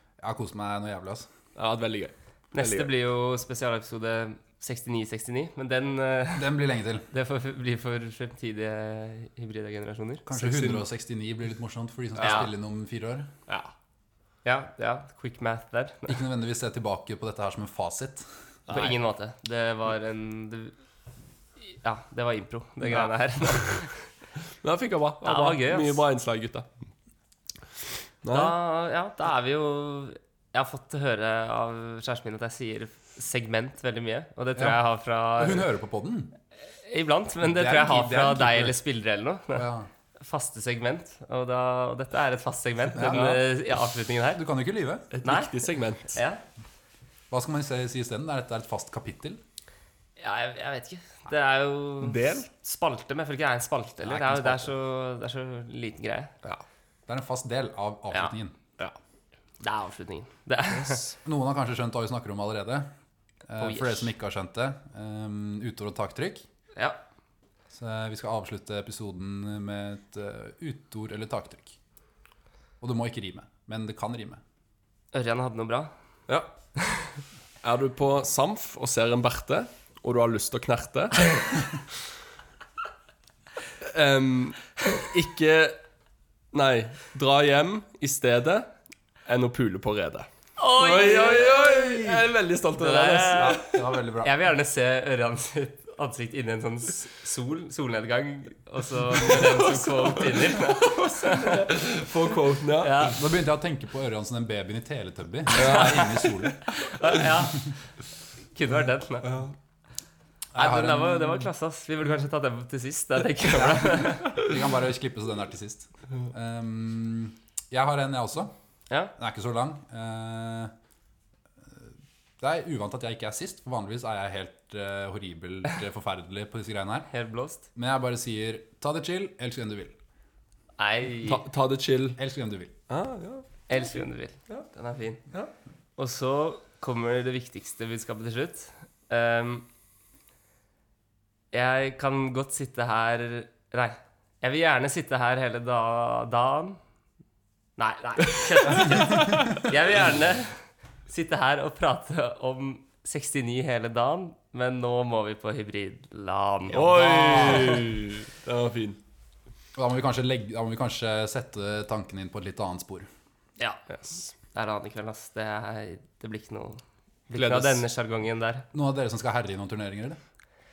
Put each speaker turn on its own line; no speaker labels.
Jeg har kost meg noe jævlig. altså. ass
Det har vært veldig gøy.
Neste blir jo spesialepisode 69-69, men den eh,
Den blir lenge til.
Det får f- bli for fremtidige hybride generasjoner.
Kanskje 169 blir litt morsomt for de som skal
Ja.
spille inn om fire år.
Ja.
Ja, ja, quick math der.
Ikke nødvendigvis se tilbake på dette her som en fasit.
På ingen måte. Det var en det, Ja, det var impro, det
Ja.
greiene her.
Men det funka bra. Det
Ja,
var bra.
det var gøy, ass.
Mye bra innslag, gutta. Nei,
Da, ja, da er vi jo Jeg har fått høre av kjæresten min at jeg sier segment veldig mye. Og det tror
Ja.
jeg jeg har fra
Hun hører på podden.
Iblant, men det,
Det er
tror jeg
en
jeg har
keep- det er
fra
en
deg
keeper.
eller spillere eller noe.
Ja.
Faste segment. Og, da, og dette er et fast segment,
Ja.
den eh, ja, avslutningen her.
Du kan jo ikke lyve.
et
Nei.
viktig segment.
Ja,
Hva skal man si si isteden? Er dette et fast kapittel?
ja jeg, jeg vet ikke. Det er jo
Del?
spalte, men jeg føler ikke det er en spalte. Eller?
Det
Det,
er
er,
ikke
jo- det, er så, det er så liten greie.
Ja.
Det er en fast del av avslutningen.
ja.
Det er avslutningen. Det er,
Noen har kanskje skjønt hva vi snakker om allerede. Eh,
Oh, yes.
For dere som ikke har skjønt det, um, utover og taktrykk.
ja.
Så Eh, vi skal avslutte episoden med et eh, utord eller taktrykk. Og det må ikke rime, men det kan rime.
Ørjan hadde noe bra.
ja. Er du på Samf og ser en berte, og du har lyst til å knerte Em, Ikke Nei. Dra hjem i stedet enn å pule på redet. Oi, oi, oi! Jeg er veldig stolt av det.
Det
der,
er-
ass.
Ja, det var veldig bra.
Jeg vil gjerne se Ørjan sitt ansikt inni en sånn s- sol, solnedgang, og så den som kom inni.
På quoten, ja.
Ja,
Nå begynte jeg å tenke på Ørjan som den babyen i Teletubby. som er inne i solen.
ja. Kunne vært den. Nei, Nei,
Jeg har
men det var,
en-
det var klasse, ass. Vi burde kanskje tatt den til sist. Jeg tenker jeg over det.
Vi kan bare klippe så den er til sist. Um, jeg har en, jeg også.
Ja.
Den er ikke så lang. Eh, det er uvant at jeg ikke er sist, for vanligvis er jeg helt eh, horribelt eh, forferdelig på disse greiene her.
Helt blåst.
Men jeg bare sier ta det chill, elsk hvem du vil.
Nei,
Ta, ta det chill.
Elsk hvem du vil.
Ah, ja.
elsker hvem du vil. Den er fin.
Ja.
Og så kommer det viktigste budskapet til slutt. Ehm, jeg kan godt sitte her Nei. Jeg vil gjerne sitte her hele da, dagen. Nei, nei. Kødd. Jeg vil gjerne sitte her og prate om 69 hele dagen, men nå må vi på hybrid-LAN.
Oi! Den var fin.
Og Da må, vi kanskje legge, da må vi kanskje sette tanken inn på et litt annet spor.
Ja. Det er LAN i kveld, ass. Det, er, det blir ikke noe det blir ikke noe av
Gledes.
denne sjargongen der.
Noen av dere som skal herje i noen turneringer, eller?